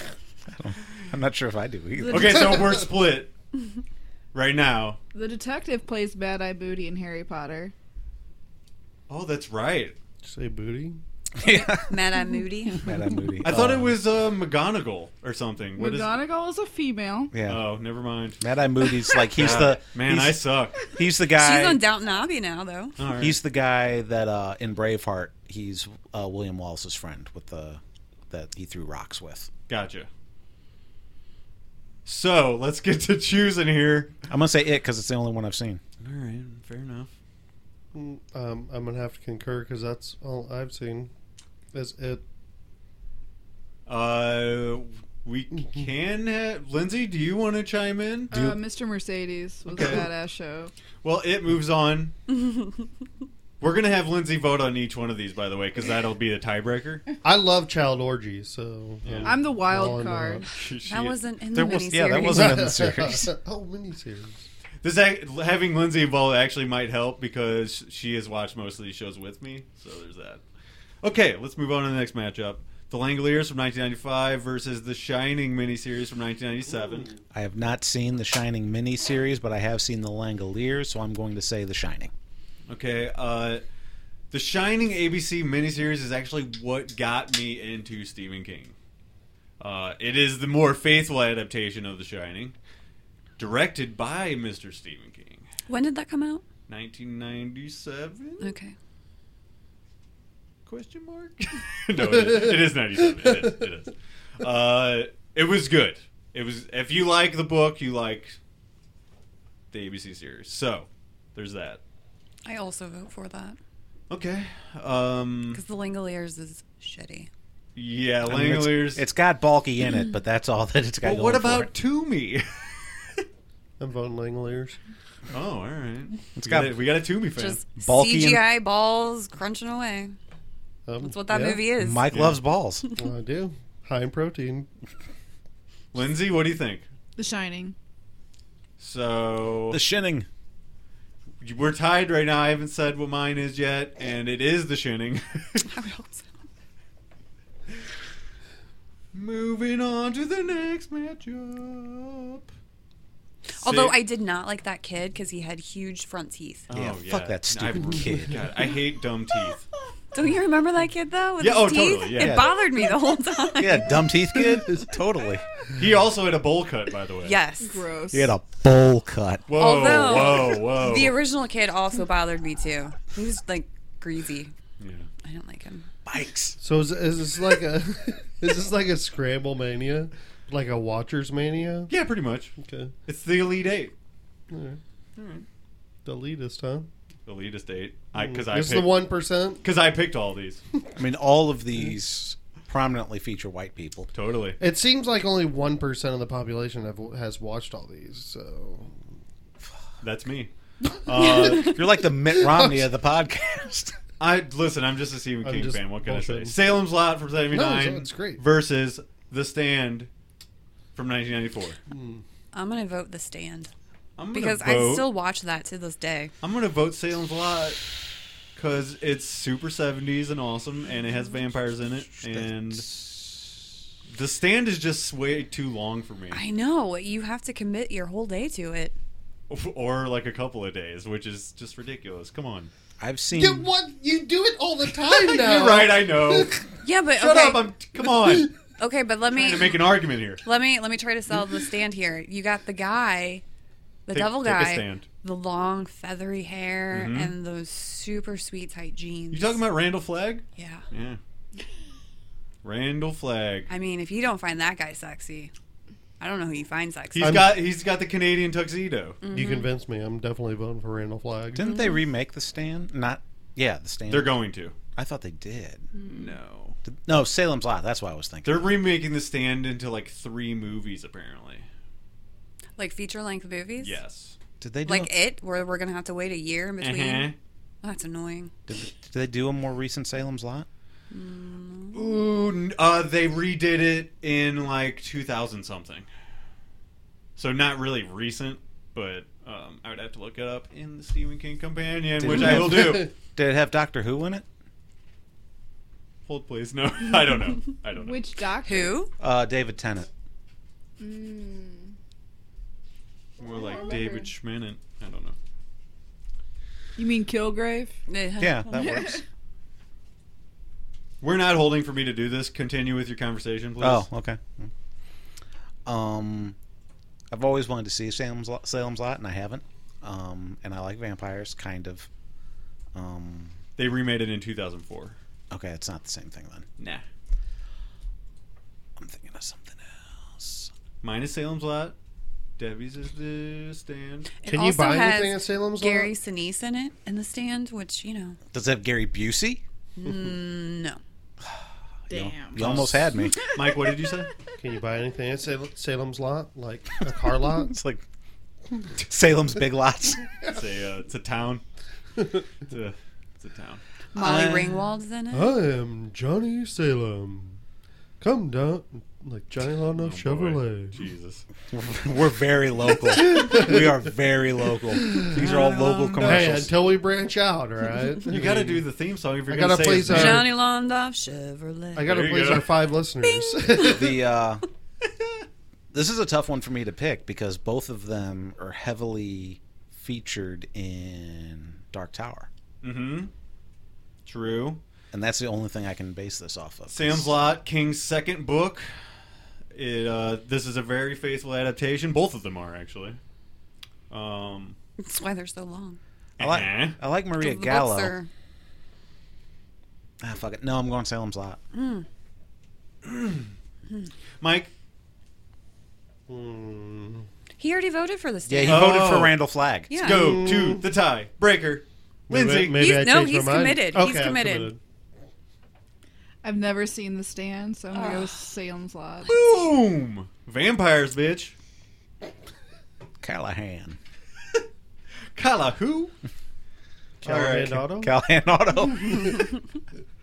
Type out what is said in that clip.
I'm not sure if I do either. okay, so we're split right now. The detective plays Bad Eye Booty in Harry Potter. Oh, that's right. Say booty. Yeah. Mad Eye Moody. Mad Eye Moody. I thought Oh. it was uh, McGonagall or something. What is? McGonagall is a female. Yeah. Oh, never mind. Mad Eye Moody's like he's God, the man. I He's, suck. he's the She's guy. on Downton Abbey now, though. All right. He's the guy that uh, in Braveheart he's uh, William Wallace's friend with the that he threw rocks with. gotcha. So let's get to choosing here. I'm gonna say it because it's the only one I've seen. All right, fair enough. Mm, Um, I'm gonna have to concur because that's all I've seen. Is it? Uh, we can. Have, Lindsay, do you want to chime in? Uh, Mr. Mercedes was Okay. a badass show. Well, it moves on. We're gonna have Lindsay vote on each one of these, by the way, because that'll be the tiebreaker. I love child orgies, so Yeah. I'm the Well, wild I'm card. not. She- she- That wasn't in There the was- miniseries. yeah, that wasn't- in the series. oh, miniseries. This act, having Lindsay involved actually might help because she has watched most of these shows with me. So there's that. Okay, let's move on to the next matchup: The Langoliers from 1995 versus The Shining miniseries from 1997. I have not seen the Shining miniseries, but I have seen the Langoliers, so I'm going to say the Shining. Okay, uh, The Shining ABC miniseries is actually what got me into Stephen King. Uh, it is the more faithful adaptation of The Shining, directed by Mr. Stephen King, When did that come out? 1997. Okay. Question mark? no, it is, it is 97. It is. It is. Uh, it was good. It was. If you like the book, you like the ABC series. So there's that. I also vote for that Okay. Um. because the Langoliers is shitty. Yeah, I mean, it's- Langoliers. it's got bulky in it, but that's all that it's got. But what going for about it. Toomey? I'm voting Langoliers. oh, all right. It's We got- got a, we got a Toomey fan. Just Bulky and- CGI balls crunching away. Um, That's what that yeah, movie is. Mike Yeah. loves balls. I do. High in protein. Lindsay, what do you think? The Shining. So the Shining. we're tied right now. I haven't said what mine is yet, and it is the Shining. I would hope so. Moving on to the next matchup. Although Sa- I did not like that kid because he had huge front teeth. Oh, Yeah, fuck that stupid I, kid. God, I hate dumb teeth. Don't you remember that kid though? With Yeah, his oh, teeth? totally, yeah. It bothered me the whole time. Yeah, dumb teeth kid. totally. He also had a bowl cut, by the way. Yes. Gross. He had a bowl cut. Whoa, Although- whoa, whoa. The original kid also bothered me too. He was like greasy. yeah. I don't like him. Bikes. So is, is this like a is this like a scramble mania, like a Watchers mania? yeah, pretty much. Okay, It's the Elite Eight. all right, delete us, huh? Elitist Eight. Because I, This is Mm, the picked- one percent. 'cause I picked all these. I mean, all of these prominently feature white people. totally. It seems like only one percent of the population have, has watched all these. So That's me. Uh, You're like the Mitt Romney of the podcast. I listen. I'm just a Stephen I'm King just fan. What can I say? bullshitting. Salem's Lot from '79 No, it's- it's great. versus The Stand from 1994. I'm gonna vote the stand. I'm gonna Because vote- I still watch that to this day. I'm gonna vote Salem's Lot because it's super 70s and awesome, and it has vampires in it, and The Stand is just way too long for me, I know. You have to commit your whole day to it. or like a couple of days, which is just ridiculous. Come on, I've seen. you what you do it all the time now. you're right. I know. Yeah, but Shut okay. up. I'm. Come on. okay, but let me to make an argument here. let me let me try to sell the stand here. You got the guy, the Take- devil take a guy, stand. Mm-hmm. the long feathery hair and those super sweet tight jeans. You talking about Randall Flagg? Yeah. Yeah. Randall Flagg. I mean, if you don't find that guy sexy, I don't know who you find sexy. He's got he's got the Canadian tuxedo. You Mm-hmm. convinced me. I'm definitely voting for Randall Flagg. Didn't they remake the stand? Not. Yeah, the stand. They're going to. I thought they did. No. Did- No, Salem's Lot. That's what I was thinking. They're remaking the stand into like three movies apparently. like feature length movies? Yes. Did they do? Like a, it, where we're going to have to wait a year in between? Oh, Uh-huh. That's annoying. did, did they do a more recent Salem's Lot? Ooh, n- uh, they redid it in like 2000 something. So not really recent, but um, I would have to look it up in the Stephen King Companion, Did which it I have- will do. Did it have Doctor Who in it? Hold please. No, I don't know. I don't know. Which doctor? Who? Uh, David Tennant. Mm. More like David Schmenin. I don't know. You mean Kilgrave? Oh. Yeah, that works. We're not holding for me to do this. Continue with your conversation, please. Oh, okay. Um, I've always wanted to see Salem's Lot, Salem's Lot, and I haven't. Um, and I like vampires, kind of. Um, They remade it in 2004. okay, it's not the same thing then. Nah. I'm thinking of something else. Mine is Salem's Lot. Debbie's is the stand. It Can you also buy has anything at Salem's Lot? Gary Sinise in it in the stand, which you know, Does it have Gary Busey? no. You al- Damn. You, almost had me. Mike, what did you say? Can you buy anything at Salem, Salem's lot? Like a car lot? It's like Salem's Big Lots. It's a, uh, it's a town. It's a, it's a town. Molly Uh, Ringwald's in it. I am Johnny Salem. Come down, like Johnny Lawno Oh, boy. Chevrolet. Jesus. We're very local. we are very local. These are all local Hey, commercials. until we branch out, all right? You got to do the theme song if you're I going to gotta say play his some- name. Johnny Londoff Chevrolet. I got to There you please go. our five listeners. the uh, this is a tough one for me to pick because both of them are heavily featured in Dark Tower, Mm-hmm. True. and that's the only thing I can base this off of. Sam's Lot, King's second book. It uh, this is a very faithful adaptation. Both of them are actually. Um, That's why they're so long. I like, eh. I like Maria The books Gallo. are- Ah, fuck it. No, I'm going Salem's Lot. Mike. Hmm. He already voted for the Yeah, stand. he Oh. voted for Randall Flagg. Yeah. Go to the tie breaker. Maybe- Lindsay. maybe He's- I no, changed he's my mind. committed. He's Okay, I'm committed. I've never seen the stand, so I'm gonna go Salem's Lot. Boom. Vampires, bitch. Callahan. Kala who? Callahan All right. Auto? Callahan Auto.